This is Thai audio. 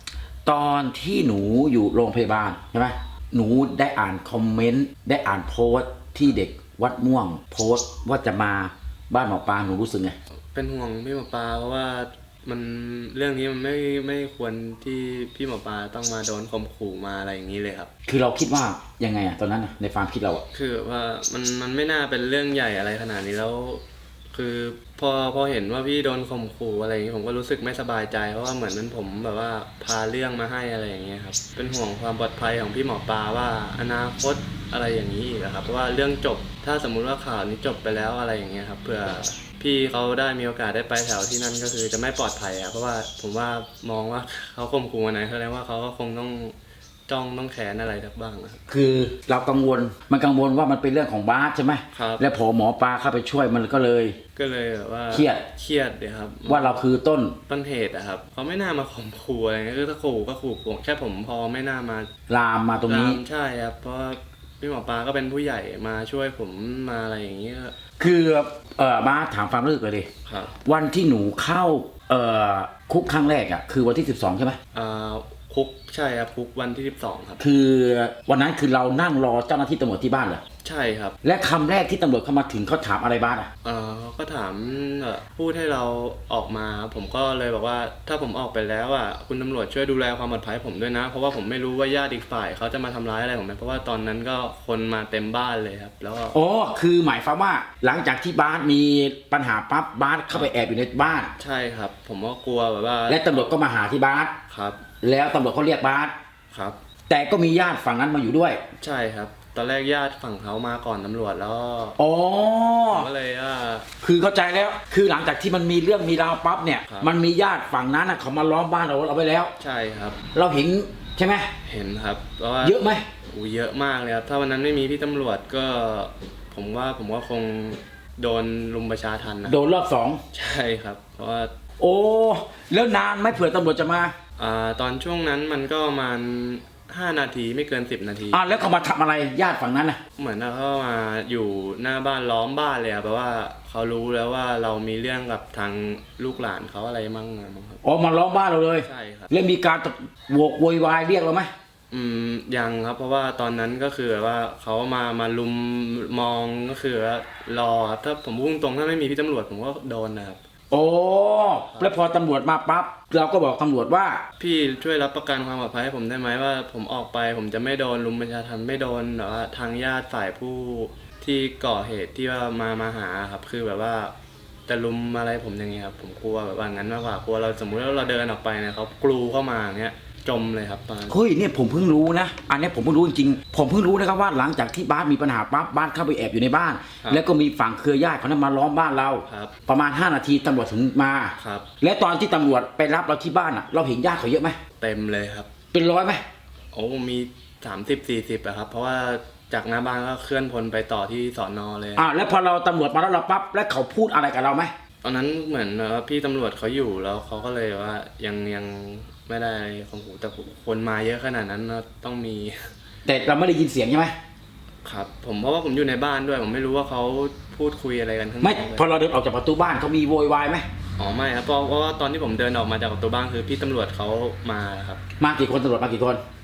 ตอนที่หนูอยู่โรงพยาบาลใช่ไหมหนูได้อ่านคอมเมนต์ได้อ่านโพสต์ที่เด็กวัดม่วง โพสต์ว่าจะมาบ้านหมอปลาหนูรู้สึกไงเป็นห่วงพี่หมอปลาเพราะว่า มันเรื่องนี้มันไม่ไม่ควรที่พี่หมอปลาต้องมาโดนข่มขู่มาอะไรอย่างนี้เลยครับ คือเราคิดว่ายังไงอะตอนนั้นอะในความคิดเราอะคือว่ามันมันไม่น่าเป็นเรื่องใหญ่อะไรขนาดนี้แล้ว คือพอพอเห็นว่าพี่โดนข่มขู่อะไรอย่างนี้ผมก็รู้สึกไม่สบายใจเพราะว่าเหมือนเป็นผมแบบว่าพาเรื่องมาให้อะไรอย่างเงี้ยครับเป็นห่วงความปลอดภัยของพี่หมอปลาว่าอนาคตอะไรอย่างนี้อีกอะครับเพราะว่าเรื่องจบถ้าสมมุติว่าข่าวนี้จบไปแล้วอะไรอย่างเงี้ยครับเพื่อ พี่เขาได้มีโอกาสได้ไปแถวที่นั่นก็คือจะไม่ปลอดภัยอะเพราะว่าผมว่ามองว่าเขาข่มขู่มาไหนแสดงว่าเขาก็คงต้องจ้องต้องแขนอะไรสักบ้างนะครับ คือเรากังวลมันกังวลว่ามันเป็นเรื่องของบาสใช่ไหมครับ และพอหมอปลาเข้าไปช่วยมันก็เลย ก็เลยแบบว่าเครียด เครียดเลยครับว่าเราคือต้นต้นเหตุอะครับเขาไม่น่ามาข่มขู่อะไรเงี้ยคือถ้าขู่ก็ขู่ผมแค่ผมพอไม่น่ามาลามมาตรงนี้ลามใช่ครับเพราะว่า พี่หมอปลาก็เป็นผู้ใหญ่มาช่วยผมมาอะไรอย่างเงี้ยคือเออบาสถามความรู้สึกเลยดิครับวันที่หนูเข้าเอ่อคุกครั้งแรกอะคือวันที่ 12 ใช่ไหมอ่าคุกใช่ครับคุกวันที่สิบสองครับ คือวันนั้นคือเรานั่งรอเจ้าหน้าที่ตำรวจที่บ้านเหรอ ใช่ครับและคำแรกที่ตำรวจเข้ามาถึงเขาถามอะไรบาสอะ เอ่อเขาก็ถามเอ่อพูดให้เราออกมาผมก็เลยบอกว่าถ้าผมออกไปแล้วอะคุณตำรวจช่วยดูแลความปลอดภัยผมด้วยนะ เพราะว่าผมไม่รู้ว่าญาติอีกฝ่ายเขาจะมาทำร้ายอะไรผมไหมเพราะว่าตอนนั้นก็คนมาเต็มบ้านเลยครับ แล้วก็อ๋อ คือหมายความว่าหลังจากที่บาสมีปัญหาปั๊บบาสเข้าไปแอบอยู่ในบ้าน ใช่ครับ ผมก็กลัวแบบว่าและตำรวจก็มาหาที่บาสครับแล้วตำรวจเขาเรียกบาสครับ แต่ก็มีญาติฝั่งนั้นมาอยู่ด้วย ใช่ครับ ตอนแรกญาติฝั่งเขามาก่อนตำรวจแล้วอ๋อ ผมก็เลยว่า คือเข้าใจแล้ว คือหลังจากที่มันมีเรื่องมีราวปั๊บเนี่ย ครับ มันมีญาติฝั่งนั้นน่ะเขามาล้อมบ้านเราเราไปแล้ว ใช่ครับ เราเห็นใช่ไหม เห็นครับเพราะว่าเยอะไหม อู้เยอะมากเลยครับ ถ้าวันนั้นไม่มีพี่ตำรวจก็ ผมว่าผมว่าคงโดนลุมประชาทันนะ โดนรอบสอง ใช่ครับ เพราะว่าโอ้ แล้วนานไหมเผื่อตำรวจจะมา อ่าตอนช่วงนั้นมันก็ประมาณ ห้านาทีไม่เกินสิบนาที อ่าแล้วเขามาทำอะไรญาติฝั่งนั้นน่ะ เหมือนว่าเขามาอยู่หน้าบ้านล้อมบ้านเลยอะแปลว่าเขารู้แล้วว่าเรามีเรื่องกับทางลูกหลานเขาอะไรมั่งอะมั้งครับ อ๋อมาล้อมบ้านเราเลยใช่ครับ แล้วมีการตะโวกโวยวายเรียกเราไหมอืมยังครับ เพราะว่าตอนนั้นก็คือแบบว่าเขามามาลุมมองก็คือว่ารอครับถ้าผมพูดตรงๆถ้าไม่มีพี่ตำรวจผมก็โดนนะครับ โอ้แล้วพอตำรวจมาปั๊บเราก็บอกตำรวจว่า พี่ช่วยรับประกันความปลอดภัยให้ผมได้ไหมว่า ผมออกไปผมจะไม่โดนลุมประชาธรรมไม่โดนแบบว่าทางญาติฝ่ายผู้ที่ก่อเหตุที่ว่ามามาหาครับคือแบบว่าจะลุมอะไรผมอย่างเงี้ยครับผมกลัวแบบว่างั้นมากกว่ากลัวเราสมมุติว่าเราเดินออกไปเนี่ยเขากลูเข้ามาอย่างเงี้ย จมเลยครับตอนนั้นเฮ้ยเนี่ยผมเพิ่งรู้นะ อันเนี้ยผมเพิ่งรู้จริงๆผมเพิ่งรู้นะครับว่าหลังจากที่บ้านมีปัญหาปั๊บบ้านเข้าไปแอบอยู่ในบ้านแล้วก็มีฝั่งเครือญาติเขานั้นมาล้อมบ้านเรา ครับประมาณ 5 นาทีตำรวจถึงมา ครับ และตอนที่ตำรวจไปรับเราที่บ้านอะ เราเห็นญาติเขาเยอะไหมเต็มเลยครับ เป็นร้อยไหมโอ้มีสามสิบสี่สิบอะครับ เพราะว่าจากหน้าบ้านก็เคลื่อนพลไปต่อที่สอนอเลย อ่าแล้วพอเราตำรวจมาแล้วเราปั๊บแล้วเขาพูดอะไรกับเราไหมตอนนั้นเหมือนว่าพี่ตำรวจเขาอยู่แล้วเขาก็เลยว่ายังยัง ไม่ได้ของหูแต่คนมาเยอะขนาดนั้นนะต้องมี แต่เราไม่ได้ยินเสียงใช่ไหมครับ ผมเพราะว่าผมอยู่ในบ้านด้วย ผมไม่รู้ว่าเขาพูดคุยอะไรกันข้างนไม่อกเลยพอเราเดินออกจากประตูบ้านเขามีโวยวายไหมอ๋อไม่ครับเพราะเพราะว่าตอนที่ผมเดินออกมาจากประตูบ้านคือพี่ตำรวจเขามาครับมากี่คนตำรวจมากี่คน